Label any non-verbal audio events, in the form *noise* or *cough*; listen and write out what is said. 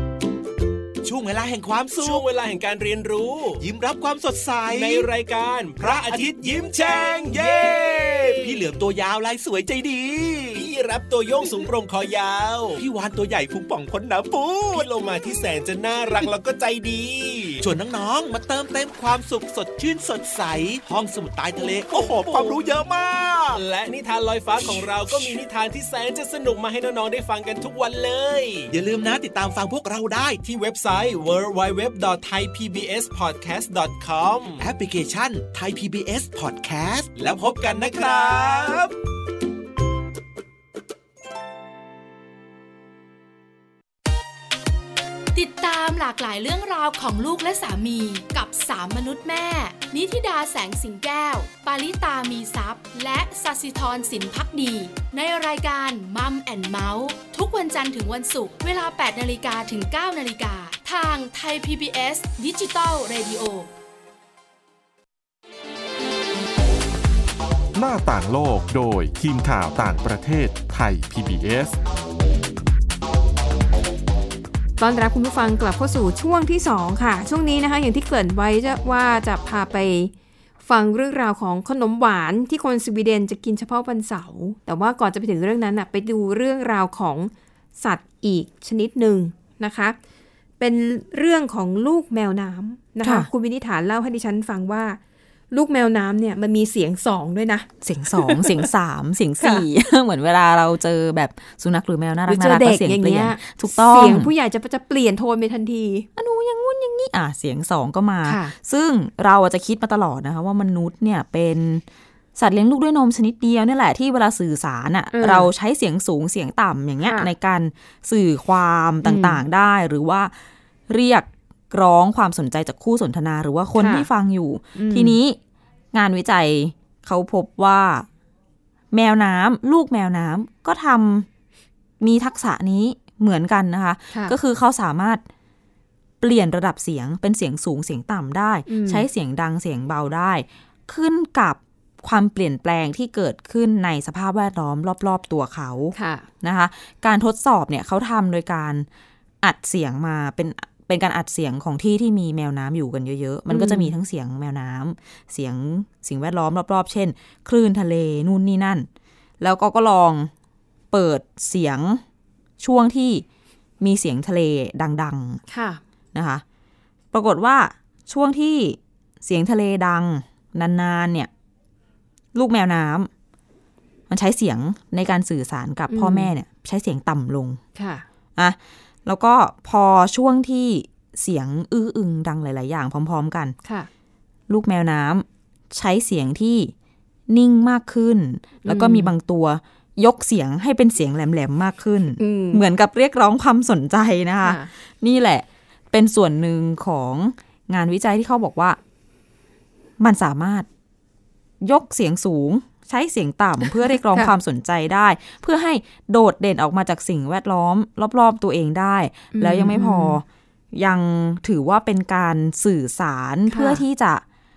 ช่วงเวลาแห่งความสุ ช่วง ข เวลาแห่งการเรียนรู้ ยิ้มรับความสดใส ในรายการพระอาทิตย์ยิ้มแฉ่งเย้ พี่เหลือมตัวยาวลายสวยใจดี พี่รับตัวโยงสูงโปร่งคอยาว พี่วานตัวใหญ่พุงป่องพ้นหน้ำปู พี่โลมาที่แสนจะน่ารักแล้วก็ใจดี ชวนน้องๆ มาเติมเต็มความสุขสดชื่นสดใส ห้องสมุดใต้ทะเล โอ้โห ความรู้เยอะมาก และนิทานลอยฟ้าของเราก็มีนิทานที่แสนจะสนุกมาให้น้องๆได้ฟังกันทุกวันเลย อย่าลืมนะติดตามฟังพวกเราได้ ที่เว็บไซต์ www.thaipbspodcast.com แอปพลิเคชันไทย PBS Podcast แล้วพบกันนะครับ ติดตามหลากหลายเรื่องราวของลูกและสามีกับสามมนุษย์แม่ นิธิดาแสงสิงแก้ว ปาริตามีซัพย์ และสัสิธรสินพักดี ในรายการมัมแอนเมาส์ทุกวันจันทร์ถึงวันศุกร์เวลา 8นาฬิกาถึง 9นาฬิกาทางไทย PBS ดิจิตอล Radio หน้าต่างโลกโดยทีมข่าวต่างประเทศไทย PBS ตอนรับคุณผู้ฟังกลับเข้าสู่ช่วงที่ 2 ค่ะ ช่วงนี้นะคะ อย่างที่เกริ่นไว้จะว่าจะพาไปฟังเรื่องราวของขนมหวานที่คนสวีเดนจะกินเฉพาะวันเสาร์แต่ว่าก่อนจะไปถึงเรื่องนั้นน่ะไปดูเรื่องราวของสัตว์อีกชนิดหนึ่งนะคะ เป็นเรื่องของลูกแมวน้ำนะคะ ค่ะ คุณวินิษฐานเล่าให้ดิฉันฟังว่า ลูกแมวน้ำเนี่ยมันมีเสียงสองด้วยนะ เสียงสอง เสียงสามเสียงสี่ *laughs* เหมือนเวลาเราเจอแบบสุนัขหรือแมวน่า ห รั รื ก อเจอน่ารัก เด็ ก็ ก เสียง อย่าง เปลี่ย เงี้ น ย ถูกต้อง เสียงผู้ใหญ่จะจะเปลี่ยนโทนไปทันที อนูอย่างงู้นอย่างนี้อ่ะเสียงสองก็มา ค่ะ ซึ่งเราอาจจะคิดมาตลอดนะคะว่ามนุษย์เนี่ยเป็นสัตว์เลี้ยงลูกด้วยนมชนิดเดียวเนี่ยแหละที่เวลาสื่อสารอ่ะ เออ เราใช้เสียงสูงเสียงต่ำอย่างเงี้ย ค่ะ ในการสื่อความต่างๆได้หรือว่าเรียกร้องความสนใจจากคู่สนทนา หรือว่าคน ค่ะ ที่ฟังอยู่ อืม ทีนี้งานวิจัยเขาพบว่าแมวน้ำลูกแมวน้ำก็ทำมีทักษะนี้เหมือนกันนะคะ ก็คือเขาสามารถเปลี่ยนระดับเสียงเป็นเสียงสูงเสียงต่ำได้ อืม ใช้เสียงดังเสียงเบาได้ ขึ้นกับความเปลี่ยนแปลงที่เกิดขึ้นในสภาพแวดล้อมรอบ ๆ ตัวเขา ค่ะ นะคะ การทดสอบเนี่ยเขาทำโดยการอัดเสียงมาเป็นเป็นการอัดเสียงของที่ที่มีแมวน้ำอยู่กันเยอะๆ มันก็จะมีทั้งเสียงแมวน้ำเสียงสิ่งแวดล้อมรอบๆ เช่น คลื่นทะเลนู่นนี่นั่น แล้วก็ก็ลองเปิดเสียงช่วงที่มีเสียงทะเลดัง ค่ะ ๆนะคะ ปรากฏว่าช่วงที่เสียงทะเลดัง นานๆเนี่ย ลูกแมวน้ำมันใช้เสียงในการสื่อสารกับ อืม พ่อแม่เนี่ย ใช้เสียงต่ำลง ค่ะ อะแล้วก็พอช่วงที่เสียงอื้ออึงดังหลาย ๆ อย่างพร้อม ๆ กัน ค่ะ ลูกแมวน้ำใช้เสียงที่นิ่งมากขึ้น แล้วก็มีบางตัวยกเสียงให้เป็นเสียงแหลมๆมากขึ้น อืม เหมือนกับเรียกร้องความสนใจนะคะ ค่ะ นี่แหละเป็นส่วนหนึ่งของงานวิจัยที่เขาบอกว่า มันสามารถ ยกเสียงสูง ใช้เสียงต่ำ เพื่อเรียกร้องความสนใจได้ เพื่อให้โดดเด่นออกมาจากสิ่งแวดล้อม รอบๆตัวเองได้ แล้วยังไม่พอยังถือว่าเป็นการสื่อสาร ค่ะ เพื่อที่จะ